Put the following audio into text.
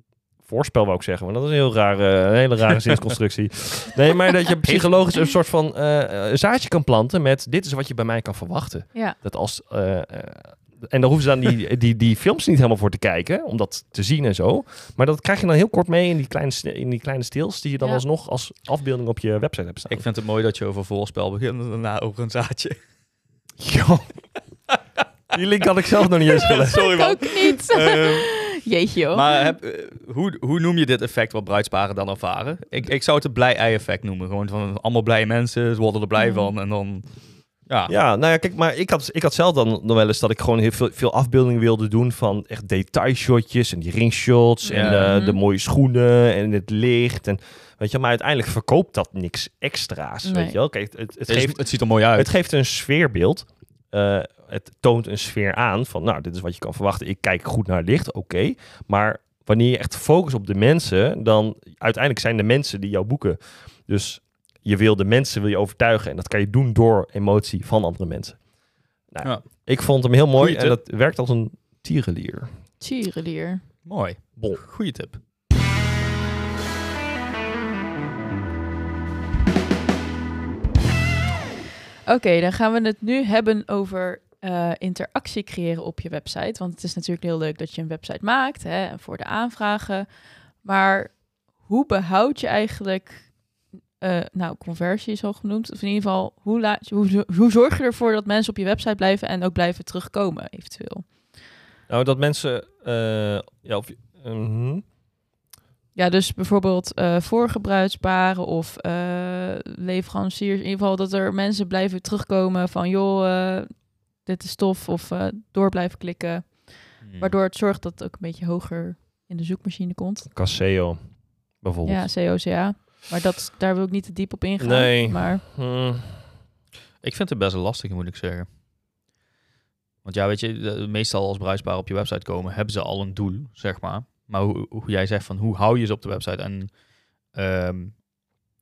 Voorspel wou ik zeggen, maar dat is een heel rare, een hele rare zinsconstructie. Nee, maar dat je psychologisch een soort van eh, zaadje kan planten met... dit is wat je bij mij kan verwachten. Ja. Dat als... eh, eh, en daar hoeven ze dan die, die, die films niet helemaal voor te kijken, om dat te zien en zo. Maar dat krijg je dan heel kort mee in die kleine, in die kleine stils, die je dan Ja. alsnog als afbeelding op je website hebt staan. ik vind het mooi dat je over voorspel begint en daarna over een zaadje. Die link had ik zelf nog niet eens gelegd. Sorry man. ook niet. Ehm, Jeetje hoor. maar heb, eh, hoe, hoe noem je dit effect wat bruidsparen dan ervaren? Ik, ik zou het een blij-ei-effect noemen. Gewoon van allemaal blije mensen, ze worden er blij Mhm. van. En dan, ja. Ja, nou ja, kijk, maar ik had, ik had zelf dan nog wel eens dat ik gewoon heel veel, veel afbeeldingen wilde doen van echt detailshotjes en die ringshots en Ja. de, de Mhm. mooie schoenen en het licht. En, weet je, maar uiteindelijk verkoopt dat niks extra's. Nee. Weet je wel? Kijk, het, het, Het, geeft, het ziet er mooi uit. Het geeft een sfeerbeeld. Eh, het toont een sfeer aan van, nou, dit is wat je kan verwachten. Ik kijk goed naar het licht, oké. Maar wanneer je echt focust op de mensen, dan uiteindelijk zijn de mensen die jou boeken. Dus je wil de mensen wil je overtuigen en dat kan je doen door emotie van andere mensen. Nou, Ja. Ik vond hem heel mooi Goeie en tip. dat werkt als een tierenlier. Tierenlier. Mooi. Bol. Goeie tip. Oké, dan gaan we het nu hebben over eh, interactie creëren op je website. Want het is natuurlijk heel leuk dat je een website maakt hè, voor de aanvragen. Maar hoe behoud je eigenlijk, eh, nou, conversie is al genoemd. Of in ieder geval, hoe, laat, je- hoe, hoe zorg je ervoor dat mensen op je website blijven en ook blijven terugkomen, eventueel? Nou, dat mensen... eh, ja, of, mhm. Ja, dus bijvoorbeeld vorige bruidsparen of leveranciers. In ieder geval dat er mensen blijven terugkomen van... joh, dit is tof. Of eh, door blijven klikken. Hmm. Waardoor het zorgt dat het ook een beetje hoger in de zoekmachine komt. Caseo, bijvoorbeeld. Ja, COCA. Maar dat, daar wil ik niet te diep op ingaan. Nee. Maar Hmm. Ik vind het best wel lastig, moet ik zeggen. Want ja, weet je, de- meestal als bruisbaar op je website komen, hebben ze al een doel, zeg maar. Maar hoe, hoe jij zegt van, hoe hou je ze op de website? En ehm,